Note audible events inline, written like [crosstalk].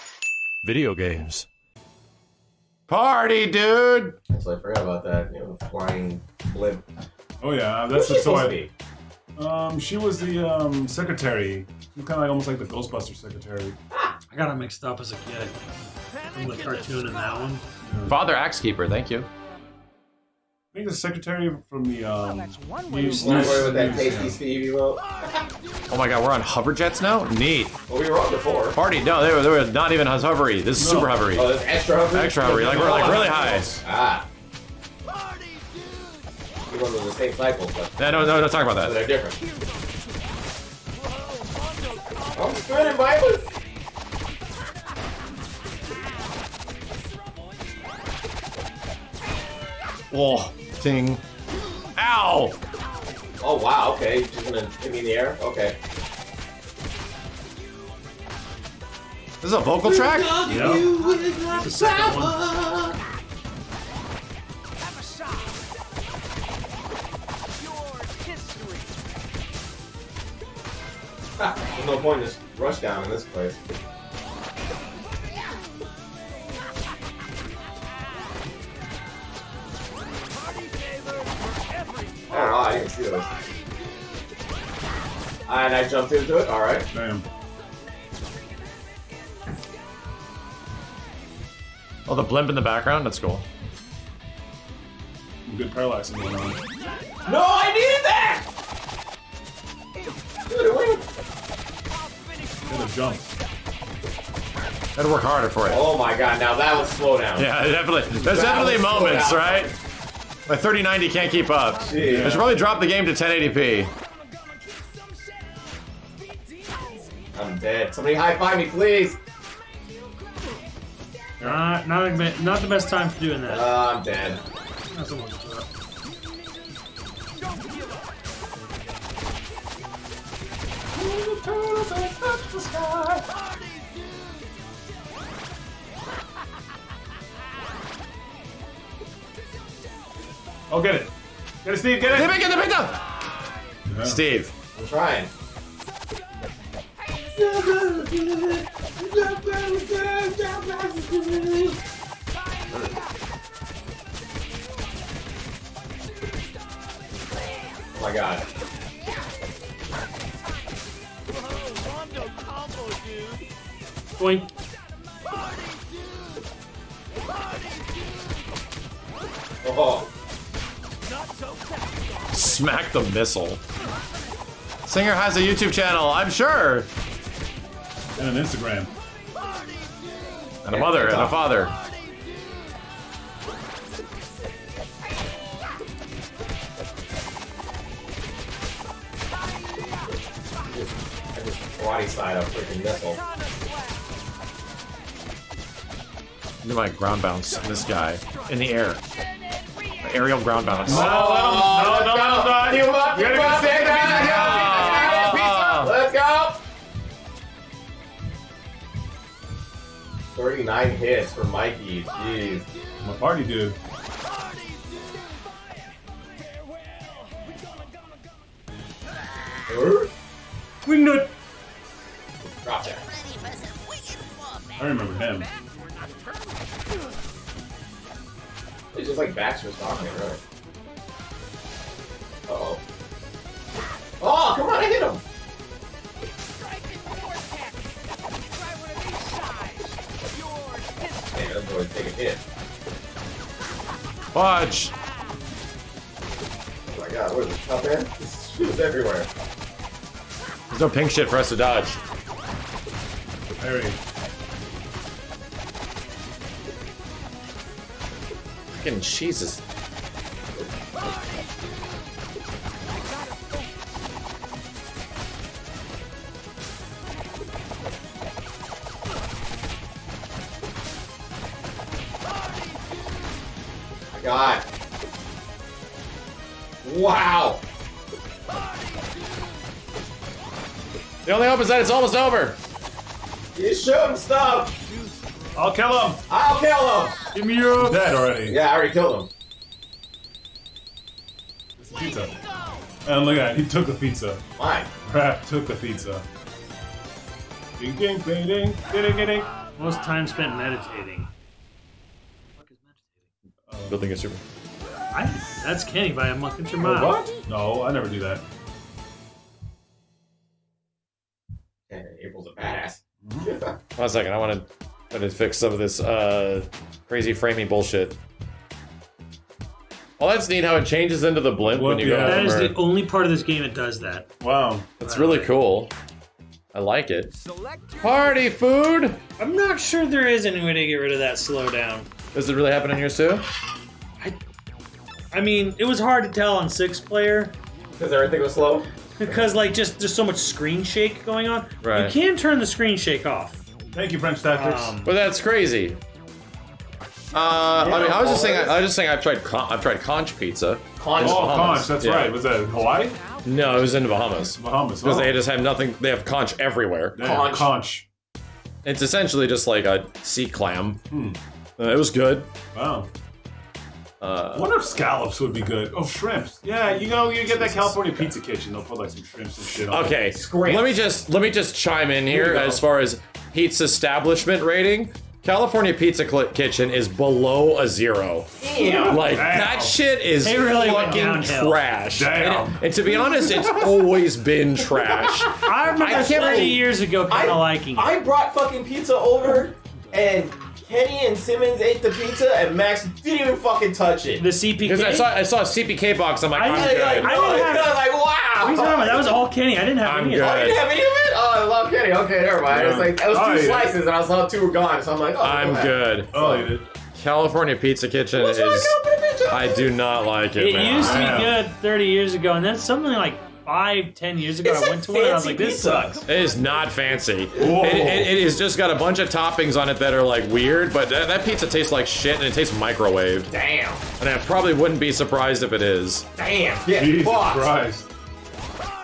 Video games. Party, dude! Actually, I forgot about that. You know, flying blimp. Oh yeah, that's she the supposed to toy. Um, she was the um secretary. Kind of like almost like the Ghostbuster secretary. I got it mixed up as a kid. From the cartoon and that one. Father Axe Keeper, thank you. I think the secretary from the um. Don't worry with that tasty Steve emote. [laughs] Oh my god, we're on hover jets now? Neat. Well, we were on before. Party, no, they were, they were not even as hovery. This is No. super hovery. Oh, that's extra hover? Extra hovery, like we're like really high. Ah. Party, dude. We're the same cycle, but Yeah, no, no, don't talk about that. they're different. I'm spinning, baby! Oh, ting. Ow! Oh, wow, okay. She's gonna hit me in the air? Okay. This is a vocal track? Yeah. The second one. [laughs] There's no point in this rush down in this place. I don't I didn't see those. And I jumped into it, alright. Damn. Oh, the blimp in the background? That's cool. Good parallaxing going on. No, I needed that! Dude, it went- Gotta jump. Had to work harder for it. Oh my god, now that was slow down. Yeah, definitely. There's That definitely was slow moments, down. Right? My 3090 can't keep up. Jeez. I should probably drop the game to 1080p. I'm dead. Somebody high five me, please! Not, not, bit- not the best time for doing that. Uh, I'm dead. That's a little Oh, get it. Get it, Steve. Get Get it. it, get it, get it! Yeah. Steve. I'm trying. Oh my god. Boink. Oh, Smack the missile. Singer has a YouTube channel, I'm sure. And an Instagram. And a mother and a father. I just karate side a freaking missile. Look at my ground bounce. This guy in the air. Aerial ground bounce. No, no, no, no, no. 39 hits for Mikey, jeez. I'm a party dude. Wingnut. Drop that. I remember him. It's just like Baxter's talking, right? Uh oh. Oh, come on, I hit him! Hit. Fudge. Oh my god, what is this, top end? This shoots everywhere. There's no pink shit for us to dodge. Harry. Fucking Jesus. Only hope is that it's almost over. He's shooting stuff! I'll kill him. I'll kill him! Give me your dead already. Yeah, I already killed him. It's a pizza. And look at that. He took the pizza. Why? Raph took the pizza. Ding, ding, ding, ding, ding, ding, ding. Most time spent meditating. What the fuck meditating? Building a super. I, that's Kenny by a month your mouth. what? No, I never do that. April's a badass. [laughs] One second, I want to, to fix some of this uh, crazy framing bullshit. Well, that's neat how it changes into the blimp when you Yeah. go That is over. the only part of this game that does that. Wow. That's really cool. I like it. Party food! I'm not sure there is any way to get rid of that slowdown. Does it really happen in yours too? I mean, it was hard to tell on six player Because everything was slow. Because like just there's so much screen shake going on. Right. You can turn the screen shake off. Thank you, French Tactics. Um, But that's crazy. Uh, I mean, I was just saying. I, I was just saying. I've tried. Con- I've tried conch pizza. Conch. oh, Bahamas. conch, that's Yeah. right. Was that in Hawaii? No, it was in the Bahamas Bahamas. because oh. they just have nothing. They have conch everywhere. Damn, Conch. conch. It's essentially just like a sea clam. Hmm. Uh, it was good. Wow. I Uh, wonder if scallops would be good. Oh, shrimps. Yeah, you know, you get that California Pizza Kitchen. They'll put like some shrimps and shit on. okay, Scrimps. let me just let me just chime in Here here as far as Pete's establishment rating. California Pizza Cl- Kitchen is below a zero. Damn. Like Damn. that shit is They really fucking trash. Damn. And, and to be honest, it's always been trash. I remember I can't 30 years ago kind of liking it. I brought fucking pizza over, and Kenny and Simmons ate the pizza, and Max didn't even fucking touch it. the CPK. Because I saw I saw a CPK box. I'm like, I I'm didn't- good. like, I didn't it's have- not like, wow. What are you talking about? That was all Kenny. I didn't have I'm any of Oh, you didn't have any of it? Oh, I love Kenny. Okay, never mind. It was like that was two Oh, yeah. slices, and I saw two were gone. So I'm like, oh, I'm okay. good. Oh, you did. California Pizza Kitchen What's wrong with is. California Pizza? I do not like it, It man. used to be good 30 years ago, and then something like five, ten years ago, It's I like went to it and I was like, this pizza. sucks. It is not fancy. It, it, it has just got a bunch of toppings on it that are like weird, but that, that pizza tastes like shit and it tastes microwaved. Damn. And I probably wouldn't be surprised if it is. Damn. Yeah, Jesus fuck. Christ.